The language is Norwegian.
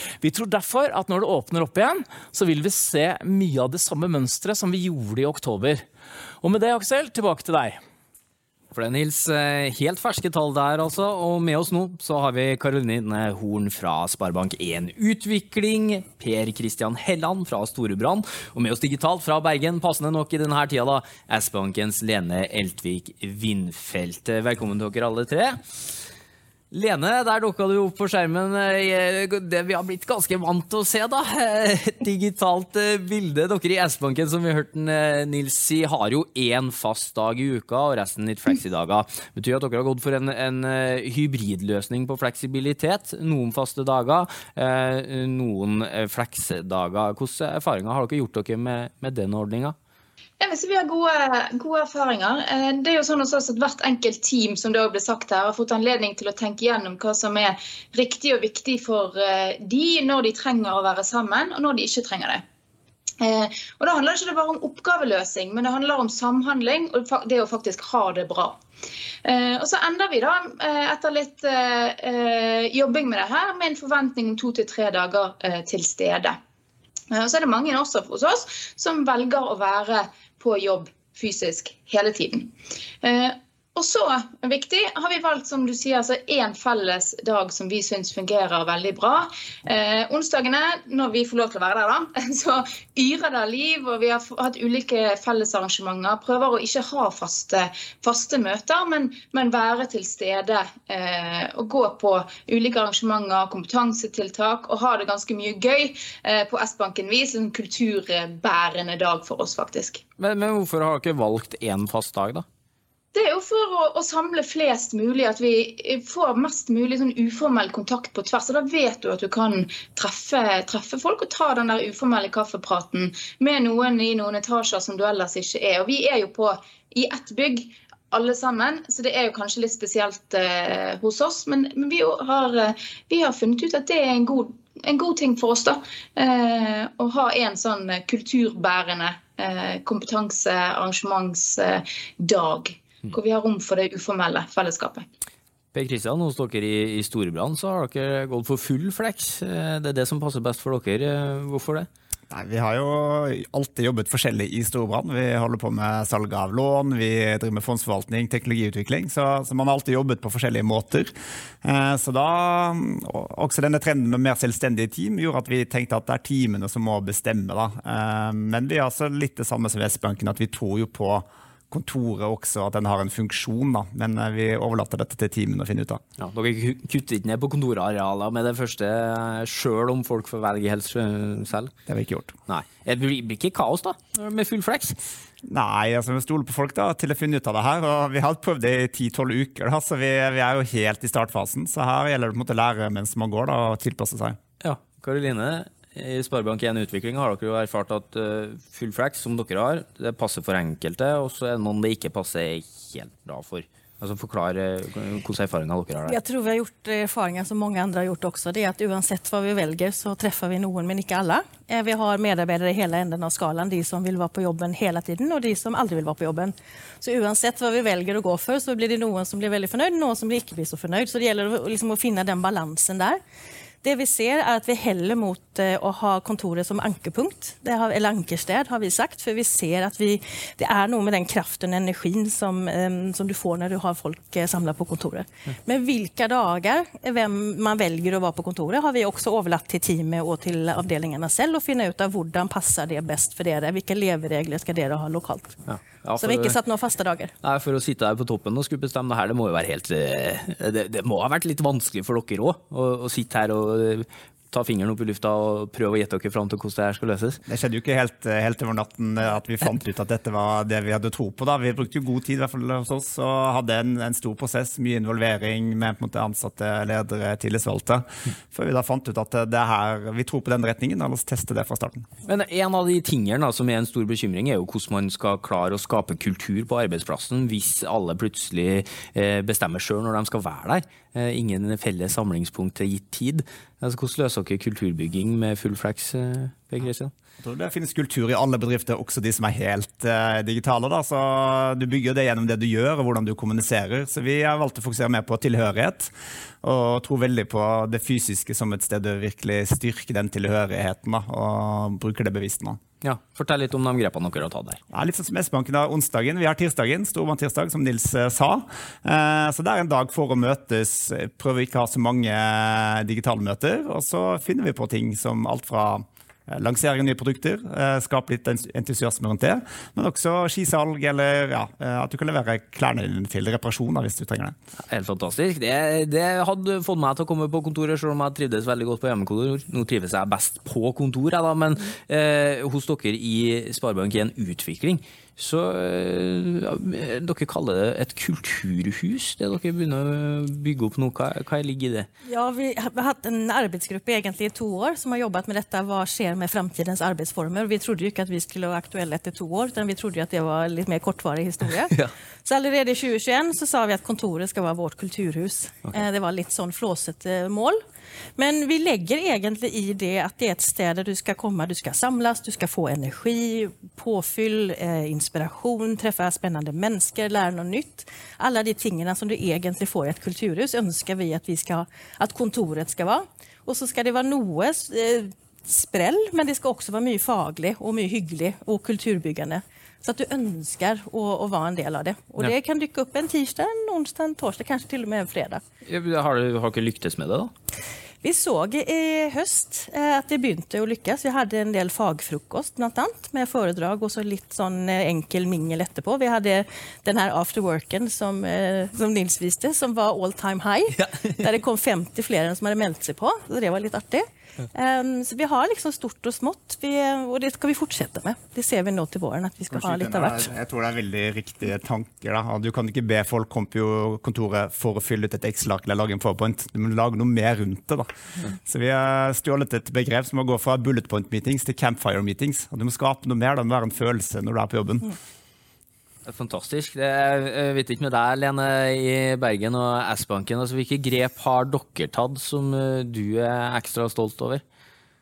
Vi tror derfor at når det åpner opp igjen, så vil vi se mye av det samme mønsteret som vi gjorde i oktober. Og med det, Aksel, tilbake til deg. For det, Nils, eh, helt ferske tall der, altså. Og med oss nå så har vi Karoline Horn fra Sparebank1 Utvikling, Per Kristian Helland fra Storebrand, og med oss digitalt fra Bergen, passende nok i denne tida, da, S-bankens Lene Eltvik Vindfelt. Velkommen til dere alle tre. Lene, der dukka du opp på skjermen eh, det vi har blitt ganske vant til å se. da. Et digitalt eh, bilde. Dere i S-banken som vi hørte eh, Nils si, har jo én fast dag i uka og resten litt flexi-dager. Betyr at dere har gått for en, en hybridløsning på fleksibilitet. Noen faste dager, noen flex-dager. Hvilke erfaringer har dere gjort dere med, med den ordninga? Jeg vil Vi har gode, gode, erfaringer. Eh, det er jo sånn også at Hvert enkelt team som det ble sagt her, har fått anledning til å tenke gjennom hva som er riktig og viktig for eh, de når de trenger å være sammen, og når de ikke trenger det. Eh, og Da handler det ikke bare om oppgaveløsning, men det handler om samhandling og det å faktisk ha det bra. Og Så ender vi da, etter litt jobbing med det her, med en forventning om to til tre dager til stede. Så er det mange også hos oss som velger å være på jobb fysisk hele tiden. Og så viktig, har vi valgt som du sier, altså én felles dag som vi syns fungerer veldig bra. Eh, onsdagene, når vi får lov til å være der, da, så yrer det av liv. og Vi har hatt ulike fellesarrangementer. Prøver å ikke ha faste, faste møter, men, men, være til stede. Eh, og gå på ulike arrangementer, kompetansetiltak og ha det ganske mye gøy eh, på S-banken vis. En kulturbærende dag for oss, faktisk. Men, men hvorfor har dere valgt én fast dag, da? Det er jo for å, å, samle flest mulig, at vi får mest mulig sånn uformell kontakt på tvers. Og Da vet du at du kan treffe, treffe, folk og ta den der uformelle kaffepraten med noen i noen etasjer som du ellers ikke er. Og Vi er jo på i ett bygg alle sammen, så det er jo kanskje litt spesielt eh, hos oss. Men, men vi, har, eh, vi, har, funnet ut at det er en god, en god ting for oss. da, eh, Å ha en sånn kulturbærende eh, kompetansearrangementsdag hvor vi har rom for det uformelle fellesskapet. Per Kristian, hos dere i, i Storebrand så har dere gått for full flex. Eh, det er det som passer best for dere. Eh, hvorfor det? Nei, Vi har jo alltid jobbet forskjellig i Storbrann. Vi holder på med salg av lån, vi driver med fondsforvaltning, teknologiutvikling. Så, så, man har alltid jobbet på forskjellige måter. Eh, så da, Også denne trenden med mer selvstendige team gjorde at vi tenkte at det er teamene som må bestemme. da. Eh, men vi har også litt det samme som Vestbanken, at vi tror jo på kontoret også, at den har en funksjon. da, Men eh, vi overlater dette til teamene å finne ut av. Ja, dere kutter ikke ned på kontorarealer med det første, sjøl om folk får velge helst selv? Det har vi ikke gjort. Nei. Det blir ikke kaos, da, med full flex? Nei, altså vi stoler på folk da, til å finne ut av det her. og Vi har prøvd det i 10-12 uker, da, så vi, vi, er jo helt i startfasen. Så her gjelder det å lære mens man går da, og tilpasse seg. Ja, Karoline, i Sparebank1 Utvikling har dere jo erfart at uh, full flex, som dere har, det passer for enkelte, og så er det noen det ikke passer helt bra for. Altså Forklar uh, hvilke erfaringer dere har der. Jeg tror vi har gjort erfaringer som mange andre har gjort også. Det er at Uansett hva vi velger, så treffer vi noen, men ikke alle. Eh, vi har medarbeidere i hele enden av skalaen. De som vil være på jobben hele tiden, og de som aldri vil være på jobben. Så uansett hva vi velger å gå for, så blir det noen som blir veldig fornøyd, noen som ikke blir så fornøyd. Så det gjelder liksom å finne den balansen der. Det vi ser er at vi heller mot eh, å ha kontoret som ankerpunkt, har, eller ankersted har vi sagt. For vi ser at vi, det er noe med den kraften og energien som, som du får når du har folk uh, samla på kontoret. Men hvilke dager, hvem man velger å være på kontoret, har vi også overlatt til teamet og til avdelingene selv å finne ut av hvordan passer det best for dere. Hvilke leveregler skal dere ha lokalt. Ja. Ja, så vi har ikke satt noen faste dager. Nei, For å sitte her på toppen og skulle bestemme det her, det må jo være helt Det, det må ha vært litt vanskelig for dere òg, å, å, sitte her og ta fingeren opp i lufta og prøve å gjette dere fram til hvordan det her skal løses? Det skjedde jo ikke helt, helt over natten at vi fant ut at dette var det vi hadde tro på. da. Vi brukte jo god tid i hvert fall hos oss og hadde en, en stor prosess, mye involvering med måte, ansatte, ledere, tillitsvalgte. Før vi da fant ut at det her, vi tror på den retningen, la oss teste det fra starten. Men en av de tingene som er en stor bekymring, er jo hvordan man skal klare å skape kultur på arbeidsplassen hvis alle plutselig eh, bestemmer sjøl når de skal være der. Eh, ingen felles samlingspunkt til gitt tid. Altså, hvordan løser dere kulturbygging med full flex? Eh, Per Christian? Jeg tror det finnes kultur i alle bedrifter, også de som er helt uh, digitale. Da. Så Du bygger det gjennom det du gjør og hvordan du kommuniserer. Så vi har valgt å fokusere mer på tilhørighet. Og tror veldig på det fysiske som et sted å virkelig styrke den tilhørigheten. Da, og bruker det bevisst nå. Ja, Fortell litt om de grepene dere har tatt der. Ja, litt sånn som S-banken har onsdagen. Vi har tirsdagen, stormanntirsdag, som Nils uh, sa. Uh, så det er en dag for å møtes. Prøver ikke å ha så mange digitale møter. Og så finner vi på ting som alt fra Eh, lansering av nye produkter, eh, skape litt entusiasme rundt det. Men også skisalg, eller ja, eh, at du kan levere klærne dine til reparasjoner hvis du trenger det. Helt fantastisk. Det, det, hadde fått meg til å komme på kontoret, selv om jeg trivdes veldig godt på hjemmekontor. Nå trives jeg best på kontor, men eh, hos dere i Sparebank1 Utvikling så øh, Dere kaller det et kulturhus, det dere begynner å bygge opp nå. Hva, hva ligger i det? Ja, Vi har hatt en arbeidsgruppe egentlig i to år som har jobbet med dette. Hva skjer med framtidens arbeidsformer? Vi trodde jo ikke at vi skulle være aktuelle etter to år, men vi trodde jo at det var litt mer kortvarig historie. ja. Så allerede i 2021 så sa vi at kontoret skal være vårt kulturhus. Okay. Eh, det var litt sånn flåsete mål. Men vi legger egentlig i det at det er et sted der du skal komme, du skal samles, du skal få energi, påfyll, eh, inspirasjon, treffe spennende mennesker, lære noe nytt. Alle de tingene som du egentlig får i et kulturhus, ønsker vi at, vi skal, at kontoret skal være. Og så skal det være noe eh, sprell, men det skal også være mye faglig og mye hyggelig og kulturbyggende. Så at du ønsker å, å, være en del av det. Og ja. det kan dukke opp en tirsdag, en onsdag, en torsdag, kanskje til og med en fredag. Har du har ikke lyktes med det, da? Vi så i høst eh, at det begynte å lykkes. Vi hadde en del fagfrokost blant annet, med foredrag og så litt sånn eh, enkel mingel etterpå. Vi hadde den her afterworken som, eh, som Nils viste, som var all time high. Ja. der det kom 50 flere enn som hadde meldt seg på. Så det var litt artig. Um, så vi har liksom stort og smått, vi, og det skal vi fortsette med. Det ser vi nå til våren, at vi skal ha litt av hvert. Jeg tror det er veldig riktige tanker. Da. Du kan ikke be folk komme på kontoret for å fylle ut et Excel-ark eller lage en PowerPoint. Du må lage noe mer rundt det. da. Så vi har stjålet et begrep som må gå fra bullet point meetings til campfire meetings. Og du må skape noe mer, det må være en følelse når du er på jobben. Fantastisk. Jeg vet ikke med deg, Lene, i Bergen og S-banken. Altså, hvilke grep har dere tatt som eh, du er ekstra stolt over?